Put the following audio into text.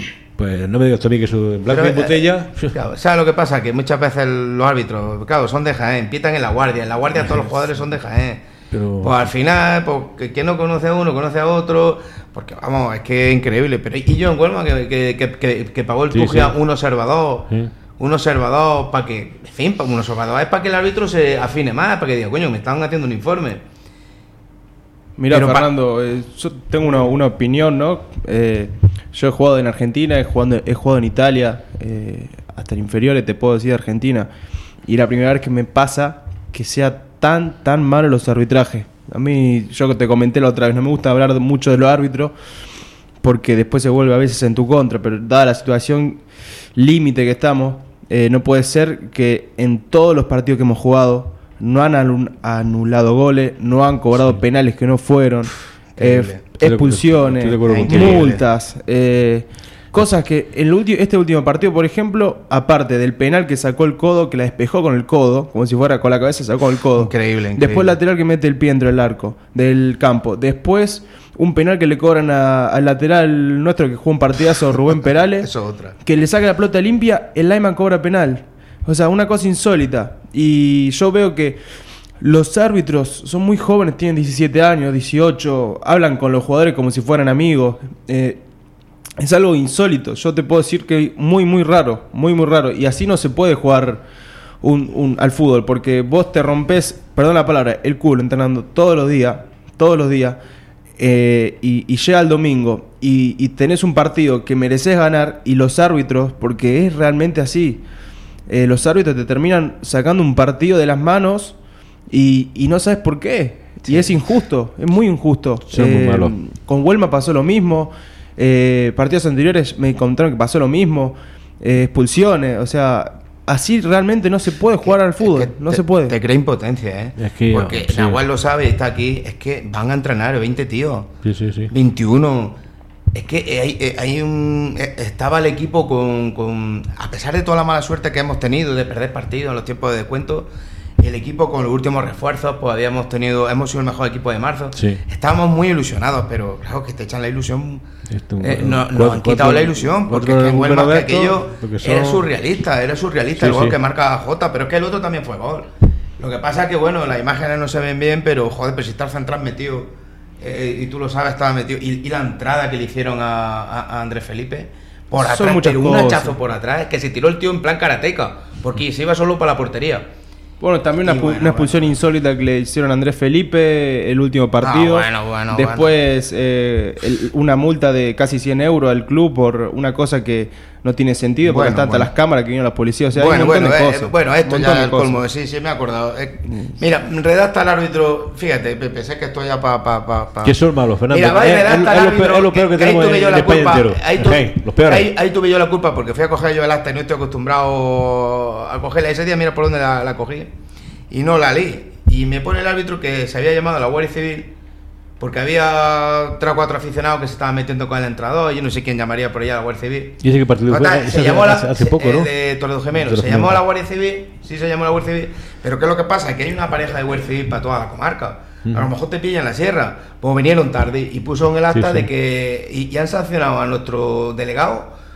Pues no me digas mí que en blanco y en botella. eh, claro, ¿Sabes lo que pasa? Que muchas veces los árbitros, claro, son de Jaén, pitan en la guardia. En la guardia todos los jugadores son de Jaén. Pero- Pues al final, pues que no conoce a uno, conoce a otro. Porque vamos, es que es increíble. Pero y yo en Huelva que, que, que, pagó el Sí, Tugia sí. un observador. Sí. Un observador para que, en fin, para un observador es para que el árbitro se afine más, para que diga, coño, me están haciendo un informe. Mira, Pero Fernando, eh, yo tengo una, una opinión, ¿no? Eh, yo he jugado en Argentina, he jugado, he jugado en Italia, eh, hasta en inferiores, te puedo decir, de Argentina. Y la primera vez que me pasa que sea tan, tan malo los arbitrajes. A mí, yo que te comenté la otra vez, no me gusta hablar mucho de los árbitros porque después se vuelve a veces en tu contra, pero dada la situación límite que estamos, eh, no puede ser que en todos los partidos que hemos jugado no han anu- anulado goles, no han cobrado penales que no fueron, eh, expulsiones, multas, eh, cosas que en el este último partido, por ejemplo, aparte del penal que sacó el codo, que la despejó con el codo, como si fuera con la cabeza, sacó el codo. Increíble, increíble. Después lateral que mete el pie dentro del arco, del campo. Después un penal que le cobran a- al lateral nuestro que jugó un partidazo, Rubén Perales Eso es otra. que le saca la pelota limpia, el Lyman cobra penal. O sea, una cosa insólita. Y yo veo que los árbitros son muy jóvenes, tienen 17 años, 18, hablan con los jugadores como si fueran amigos. Eh, es algo insólito. Yo te puedo decir que muy, muy raro, muy, muy raro. Y así no se puede jugar un, al fútbol, porque vos te rompes, perdón la palabra, el culo entrenando todos los días, todos los días, eh, y, y llega el domingo y, y tenés un partido que mereces ganar y los árbitros, porque es realmente así, eh, los árbitros te terminan sacando un partido de las manos y, y no sabes por qué. Y es injusto, es muy injusto. Muy Eh. Con Huelma pasó lo mismo. eh, partidos anteriores me contaron que pasó lo mismo. eh, expulsiones, o sea, así realmente no se puede jugar al fútbol. Es que no te- se puede. Te crea impotencia, ¿eh? Es que, Porque sí. Nahuel lo sabe, está aquí. Es que van a entrenar 20 tíos. Sí, sí, sí. 21. Es que hay, eh, hay un. eh, Estaba el equipo con, con- A pesar de toda la mala suerte que hemos tenido de perder partidos en los tiempos de descuento, el equipo con los últimos refuerzos, pues habíamos tenido. Hemos sido el mejor equipo de marzo. Sí. Estábamos muy ilusionados, pero claro que te echan la ilusión. Esto, eh, no, nos han quitado cuatro- la ilusión, porque es que que de estos, aquello porque era son- surrealista, era surrealista Sí, el gol sí. que marca Jota, pero es que el otro también fue gol. Lo que pasa es que, bueno, las imágenes no se ven bien, pero joder, pero si está el central metido, eh, y tú lo sabes, estaba metido, y, y la entrada que le hicieron a, a- a Andrés Felipe, por Son atrás, muchas pero un hachazo por atrás, que se tiró el tío en plan karateca, porque se iba solo para la portería. Bueno, también una, bueno, expulsión insólita que le hicieron a Andrés Felipe el último partido. Ah, bueno, bueno, Después eh, el- una multa de casi 100 euros al club por una cosa que no tiene sentido porque Bueno, están bueno. las cámaras que vienen las policías. O sea, hay bueno, un montón bueno, de eh, bueno, esto ya el colmo, sí, sí, me he acordado. Eh, mira, redacta el árbitro, fíjate, Pepe, sé que esto ya para... Pa, pa, pa- Que son malos, Fernando. Mira, va y Es- redacta lo árbitro, es lo peor que ahí tenemos tuve en- yo en la culpa, entero. Ahí, tu- los peores. ahí- ahí tuve yo la culpa porque fui a coger yo el acta y no estoy acostumbrado a cogerla. Ese día mira por dónde la, la cogí y no la leí. Y me pone el árbitro que se había llamado a la Guardia Civil porque había tres o cuatro aficionados que se estaban metiendo con el entrenador. Yo no sé quién llamaría por allá a la Guardia Civil. Y ese que partido fue Total, Ese se hace- llamó la, hace, hace poco, el ¿no? de Toledo Gemelo. Se llamó la Guardia Civil, sí se llamó a la Guardia Civil, pero ¿qué es lo que pasa? Que hay una pareja de Guardia Civil para toda la comarca. A lo mejor te pillan la sierra, pues vinieron tarde y puso en el acta Sí, sí. de que y, y han sancionado a nuestro delegado,